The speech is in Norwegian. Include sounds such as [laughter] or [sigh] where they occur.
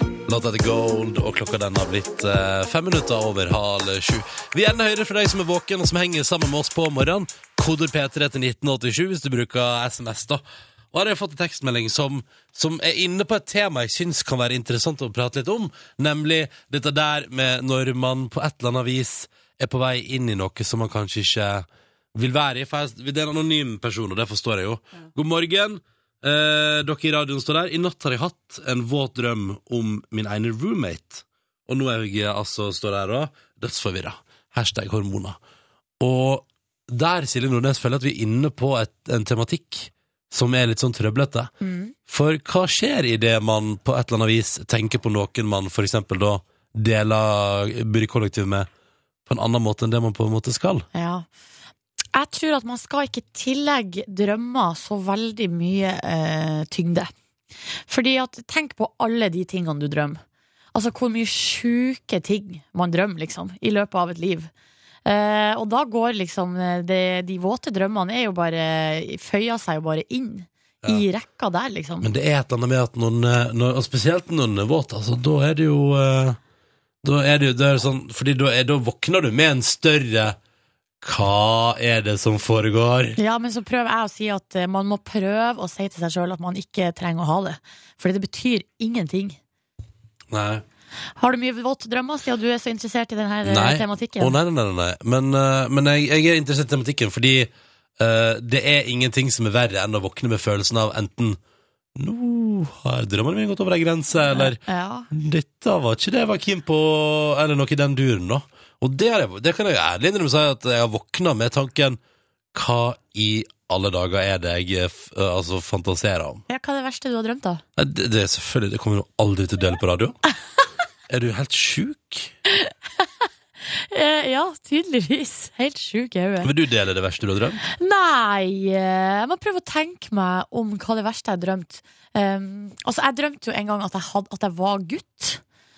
Låta heter Gold, og klokka den har blitt eh, fem minutter over halv sju. Vi er gjerne høyre for deg som er våken og som henger sammen med oss på morgenen. Koder P3 til 1987 hvis du bruker SMS, da. Og her har jeg fått en tekstmelding som, som er inne på et tema jeg syns kan være interessant å prate litt om, nemlig dette der med når man på et eller annet vis er på vei inn i noe som man kanskje ikke vil være i. For jeg, det er en anonym person, og det forstår jeg jo. God morgen. Eh, dere i radioen står der. I natt har jeg hatt en våt drøm om min ene roommate. Og nå er jeg altså står der og dødsforvirra. Hashtag hormoner. Og der, Silje Nordnes, føler jeg at vi er inne på et, en tematikk som er litt sånn trøblete. Mm. Mm. For hva skjer idet man på et eller annet vis tenker på noen man for eksempel da deler bor i kollektiv med, på en annen måte enn det man på en måte skal? Ja. Jeg tror at man skal ikke tillegge drømmer så veldig mye eh, tyngde. Fordi at tenk på alle de tingene du drømmer. Altså hvor mye sjuke ting man drømmer, liksom, i løpet av et liv. Eh, og da går liksom eh, det, De våte drømmene er jo bare føyer seg jo bare inn i rekka der, liksom. Men det er et eller annet med at noen, eh, når, og spesielt når den er våt, altså, da er det jo eh, Da er det jo det er sånn Fordi da, er, da våkner du med en større Hva er det som foregår? Ja, men så prøver jeg å si at eh, man må prøve å si til seg sjøl at man ikke trenger å ha det. Fordi det betyr ingenting. Nei. Har du mye våte drømmer, siden du er så interessert i denne Nei. tematikken? Å, nei, nei, nei, nei. Men, eh, men jeg, jeg er interessert i tematikken, fordi eh, det er ingenting som er verre enn å våkne med følelsen av enten Uh. Nå har drømmene mine gått over ei grense, eller Ja. Dette var ikke det jeg var keen på, eller noe i den duren, da. Og det, har jeg, det kan jeg ærlig innrømme si, at jeg har våkna med tanken Hva i alle dager er det jeg eh, f- eh, altså, fantaserer om? ja, hva er det verste du har drømt, da? Nei, Det, det, er selvfølgelig, det kommer jeg jo aldri til å dele på [laughs] radio. Er du helt sjuk? Eh, ja, tydeligvis. Helt sjuk i hodet. Vil du dele det verste du har drømt? Nei, eh, jeg må prøve å tenke meg om hva det verste jeg har drømt. Um, altså, jeg drømte jo en gang at jeg, had, at jeg var gutt.